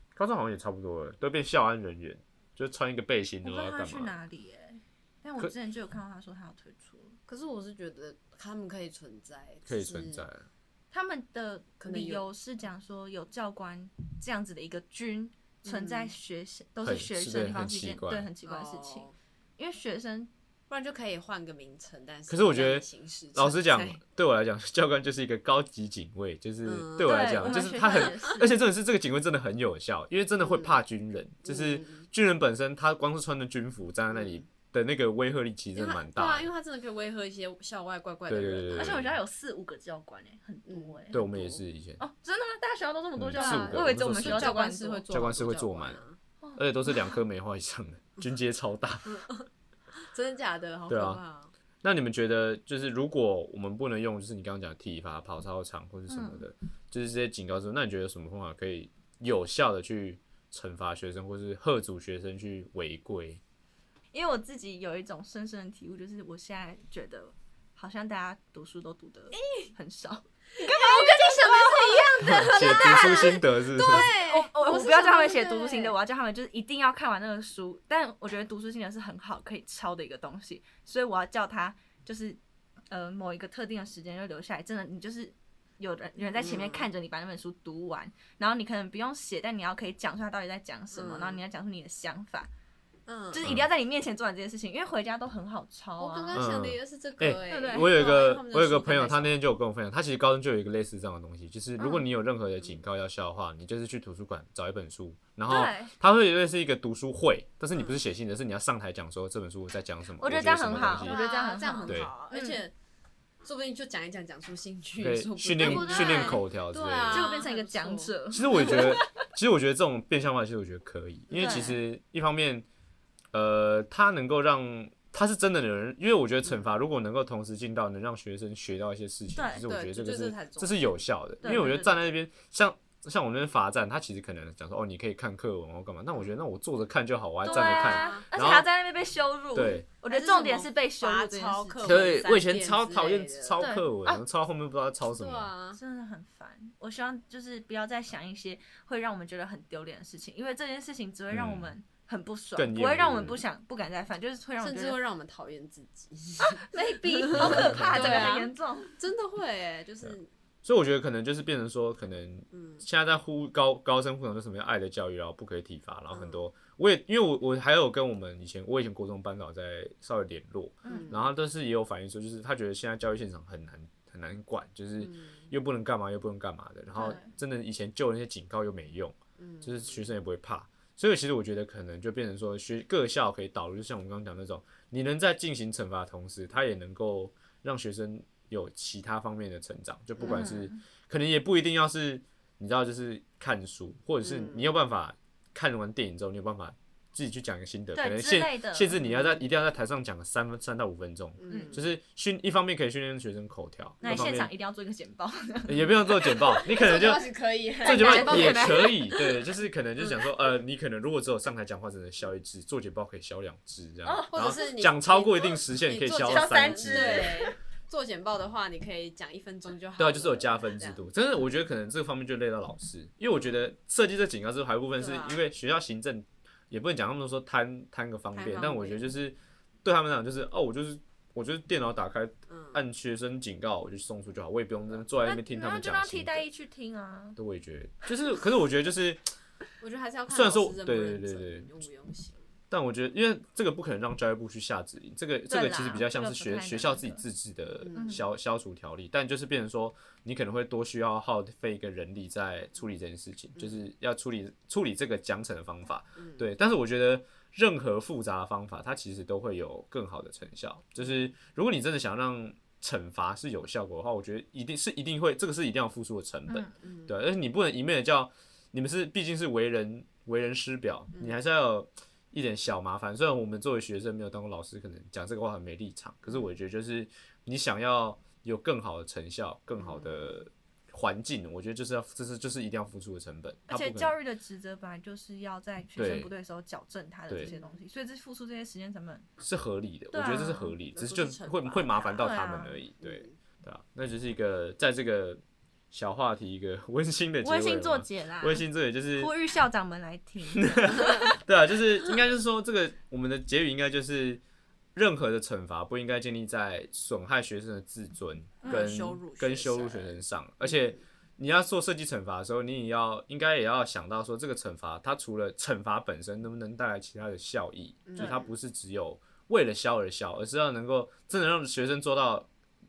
高中好像也差不多了，都变校安人员，就穿一个背心，我然不后要知道他干去嘛？哪里哎，但我可之前就有看到他说他要退出了。可是我是觉得他们可以存在，可以只是存在。他们的可能有理由是讲说有教官这样子的一个军存在学生、都是很学是生对地方很是一奇件怪对很奇怪的事情，哦因为学生不然就可以换个名称，但是可是我觉得这样的形式老实讲存在，对我来讲，教官就是一个高级警卫，就是嗯对我来对讲，我就们是学他校很也是，而且真的是这个警卫真的很有效，因为真的会嗯怕军人，就是嗯军人本身他光是穿着军服站在那里的那个威慑力其实因为真的他蛮对啊，大因的。为他真的可以威吓一些校外怪怪的对对人啊，对而且我觉对得有四五个教官哎、很多哎、对我们也是以前，哦，真的吗？大家学校都这么多嗯教四官啊五？个我以为只有我们我们是学校说教官是室会做，坐，教官室会坐坐满啊，而且都是两颗梅花以上的，军阶超大。真的假的？好对可啊怕哦！ 那你们觉得，就是如果我们不能用，就是你刚刚讲的体罚、跑操场或是什么的，就是这些警告之后，那你觉得有什么方法可以有效的去惩罚学生，或是喝阻学生去违规？ 因为我自己有一种深深的体悟，就是我现在觉得好像大家读书都读的很少。写读书心得是不是？我哎我我我哦是不要叫他们想写的读书心得，欸我要叫他们就是一定要看完那个书。但我觉得读书心得是很好可以抄的一个东西，所以我要叫他就是呃某一个特定的时间就留下来。真的，你就是有人有人在前面嗯看着你把那本书读完，然后你可能不用写，但你要可以讲出他到底在讲什么，嗯然后你要讲出你的想法，嗯，哦就是一定要在你面前做完这件事情，因为回家都很好抄我刚啊。刚想的也是这哦哎个哎、对 啊对我有一对个他们的我有一个书朋友，看他太那天就有跟我分享，他其实高中就有一个类似这样的东西，就是如嗯果你有任何的警告要消化，你就是去图书馆找一本书，然后对嗯他会类似一个读书会，但是你不是写信的，是你要上台讲说这本书在讲什么，我觉觉得这样很什么东好西我少觉得这样很嗯对好啊这样很好啊，对而且说不定就讲一讲，讲出兴趣，可说以不训定对不练对训练口条之类对的。啊，结果变成一个很不错讲，者，其实我也觉得，其实我觉得这种变相化，其实我觉得可以，因为对其实一方面，呃，它能够让它是真的能人，因为我觉得惩罚如果能够同时进到能让学生学到一些事情，对其实我觉得对这个这是这才重要这是有效的，因对为我觉得对对站在那边像。像我那边罚站，他其实可能讲说哦，你可以看课文或干嘛。那我觉得，那我坐着看就好，我还嗯对站着看。啊，而然且后还要在那边被羞辱。对，我觉得重点是被羞辱这件还是事什么罚情抄。课对，我以前三遍超之讨厌类的抄对课文，啊然后抄到后面不知道抄什对么。啊，真的很烦。我希望就是不要再想一些会让我们觉得很丢脸的事情，因为这件事情只会让我们很不嗯爽，更厌恶不会让我们不想不敢再犯，就是会让我甚们觉至得会让我们讨厌自己， maybe 好可怕，这对个啊很严重。嗯真的会哎、啊就是所以我觉得可能就是变成说，可能嗯现在在呼高高声呼喊说什么要爱的教育，然后不可以体罚，然后很嗯多我也因为我我还有跟我们以前我以前国中班导在稍微联络，嗯然后但是也有反映说，就是他觉得现在教育现场很难很难管，就是嗯又不能干嘛又不能干嘛的，然后对真的以前旧的那些警告又没用，嗯，就是学生也不会怕。所以其实我觉得可能就变成说，学各校可以导入，就像我们刚刚讲那种，你能在进行惩罚的同时，它也能够让学生有其他方面的成长，就不管是、嗯可能也不一定要是，你知道，就是看书，或者是嗯你有办法看完电影之后，你有办法自己去讲一个心得，对可能之类限的嗯限制你要在一定要在台上讲个三分三到五分钟，嗯就。是训一方面可以训练学生口条，那一你方现场面一定要做一个简报，也不用做简报，你可能 就这句话是可以，做这简简报报也可以可以，对，就是可能就想说，呃，你可能如果只有上台讲话，只能消一支，做简报可以消两支这样，或然后者是你讲超过一定时限可以做消消三三支，支对，做简报的话，你可以讲一分钟就好了。对啊，就是有加分这制样。度。真的，我觉得可能这个方面就累到老师，因为我觉得设计这警告制度还有部分是对啊因为学校行政也不能讲他们说贪贪个方贪便，方便但我觉得就是对他们来讲就是哦，我就是我就是电脑打开嗯，按学生警告我就送出就好，我也不用真的坐在那那边听他那们就讲让心替得代。役去听啊。对，我也觉得就是，可是我觉得就是，我觉得还是要看虽然说老师认不认对对真对对用不用心。但我觉得因为这个不可能让教育部去下指令，这个这个对啦其实比较像是学这个不太学校能自己的自治的嗯消消除条例，但就是变成说你可能会多需要耗费一个人力在处理这件事情，就是要处理处理这个奖惩的方法。嗯对，但是我觉得任何复杂的方法，它其实都会有更好的成效。就是如果你真的想让惩罚是有效果的话，我觉得一定是一定会，这个是一定要付出的成本。嗯嗯对，而且你不能一面的叫你们是毕竟是为人为人师表，嗯你还是要有一点小麻烦。虽然我们作为学生没有当过老师，可能讲这个话很没嗯立场，可是我觉得就是你想要有更好的成效、更好的环境，我觉得就是要这是就是一定要付出的成本。而他不可且能教育的职责本来就是要在学生对不对的时候矫正他的对这些东西，所以这付出这些时间成本，是合理的，对我啊觉得这是合理，就只是不就是惩会罚会麻烦到他他对啊们而已。对嗯对啊，那就是一个在这个小话题一个 温馨的结尾温馨嘛作结啊啦，温馨作结就是呼吁校长们来听。对啊，就是应该就是说，这个我们的结语应该就是，任何的惩罚不应该建立在损害学生的自尊嗯跟、羞辱学跟羞辱生学生上，而嗯且你要做设计惩罚的时候，你也要应该也要想到说，这个惩罚它除了惩罚本身能不能带来其他的效益，就是它不是只有为了消而消，而是要能够真的让学生做到